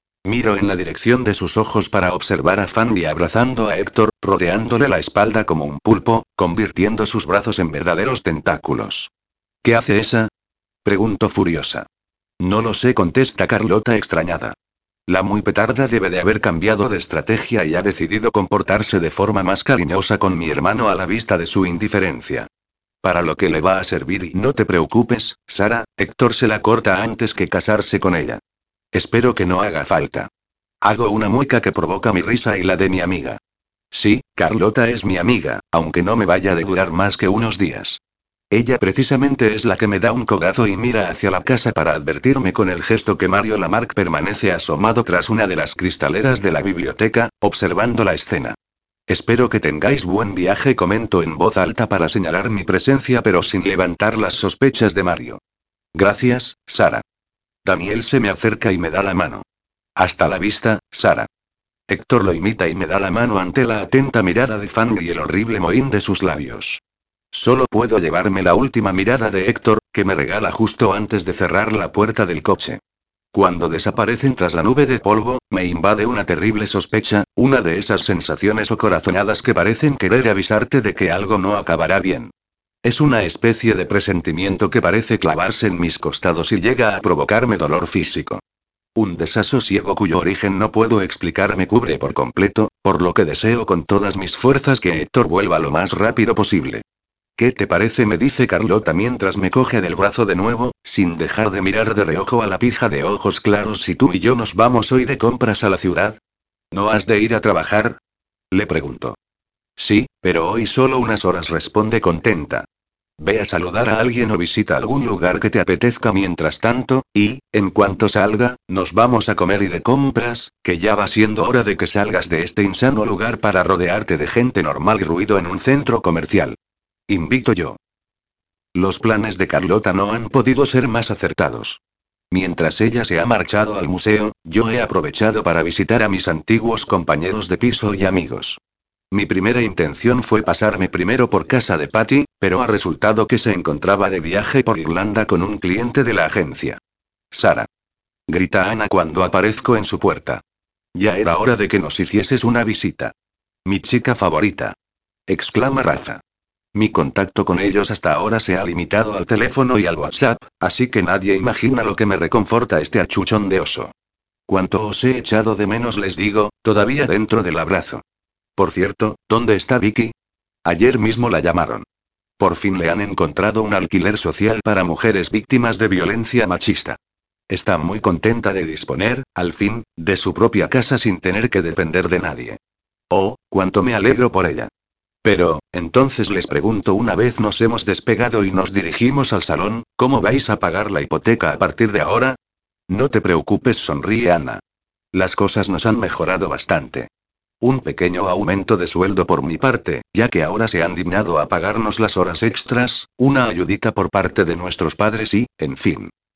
Miro en la dirección de sus ojos para observar a Fanny abrazando a Héctor, rodeándole la espalda como un pulpo, convirtiendo sus brazos en verdaderos tentáculos. ¿Qué hace esa? Pregunto furiosa. No lo sé, contesta Carlota extrañada. La muy petarda debe de haber cambiado de estrategia y ha decidido comportarse de forma más cariñosa con mi hermano a la vista de su indiferencia. Para lo que le va a servir y no te preocupes, Sara, Héctor se la corta antes que casarse con ella. Espero que no haga falta. Hago una mueca que provoca mi risa y la de mi amiga. Sí, Carlota es mi amiga, aunque no me vaya a durar más que unos días. Ella precisamente es la que me da un cogazo y mira hacia la casa para advertirme con el gesto que Mario Lamarck permanece asomado tras una de las cristaleras de la biblioteca, observando la escena. Espero que tengáis buen viaje, comento en voz alta para señalar mi presencia pero sin levantar las sospechas de Mario. Gracias, Sara. Daniel se me acerca y me da la mano. Hasta la vista, Sara. Héctor lo imita y me da la mano ante la atenta mirada de Fanny y el horrible mohín de sus labios. Solo puedo llevarme la última mirada de Héctor, que me regala justo antes de cerrar la puerta del coche. Cuando desaparecen tras la nube de polvo, me invade una terrible sospecha, una de esas sensaciones o corazonadas que parecen querer avisarte de que algo no acabará bien. Es una especie de presentimiento que parece clavarse en mis costados y llega a provocarme dolor físico. Un desasosiego cuyo origen no puedo explicar me cubre por completo, por lo que deseo con todas mis fuerzas que Héctor vuelva lo más rápido posible. ¿Qué te parece? me dice Carlota mientras me coge del brazo de nuevo, sin dejar de mirar de reojo a la pija de ojos claros si tú y yo nos vamos hoy de compras a la ciudad. ¿No has de ir a trabajar? Le pregunto. Sí, pero hoy solo unas horas responde contenta. Ve a saludar a alguien o visita algún lugar que te apetezca mientras tanto, y, en cuanto salga, nos vamos a comer y de compras, que ya va siendo hora de que salgas de este insano lugar para rodearte de gente normal y ruido en un centro comercial. Invito yo. Los planes de Carlota no han podido ser más acertados. Mientras ella se ha marchado al museo, yo he aprovechado para visitar a mis antiguos compañeros de piso y amigos. Mi primera intención fue pasarme primero por casa de Patty, pero ha resultado que se encontraba de viaje por Irlanda con un cliente de la agencia. Sara. Grita Ana cuando aparezco en su puerta. Ya era hora de que nos hicieses una visita. Mi chica favorita. Exclama Rafa. Mi contacto con ellos hasta ahora se ha limitado al teléfono y al WhatsApp, así que nadie imagina lo que me reconforta este achuchón de oso. Cuanto os he echado de menos les digo, todavía dentro del abrazo. Por cierto, ¿dónde está Vicky? Ayer mismo la llamaron. Por fin le han encontrado un alquiler social para mujeres víctimas de violencia machista. Está muy contenta de disponer, al fin, de su propia casa sin tener que depender de nadie. Oh, cuánto me alegro por ella. Pero, entonces les pregunto una vez nos hemos despegado y nos dirigimos al salón, ¿cómo vais a pagar la hipoteca a partir de ahora? No te preocupes, sonríe Ana. Las cosas nos han mejorado bastante. Un pequeño aumento de sueldo por mi parte, ya que ahora se han dignado a pagarnos las horas extras, una ayudita por parte de nuestros padres y, en fin.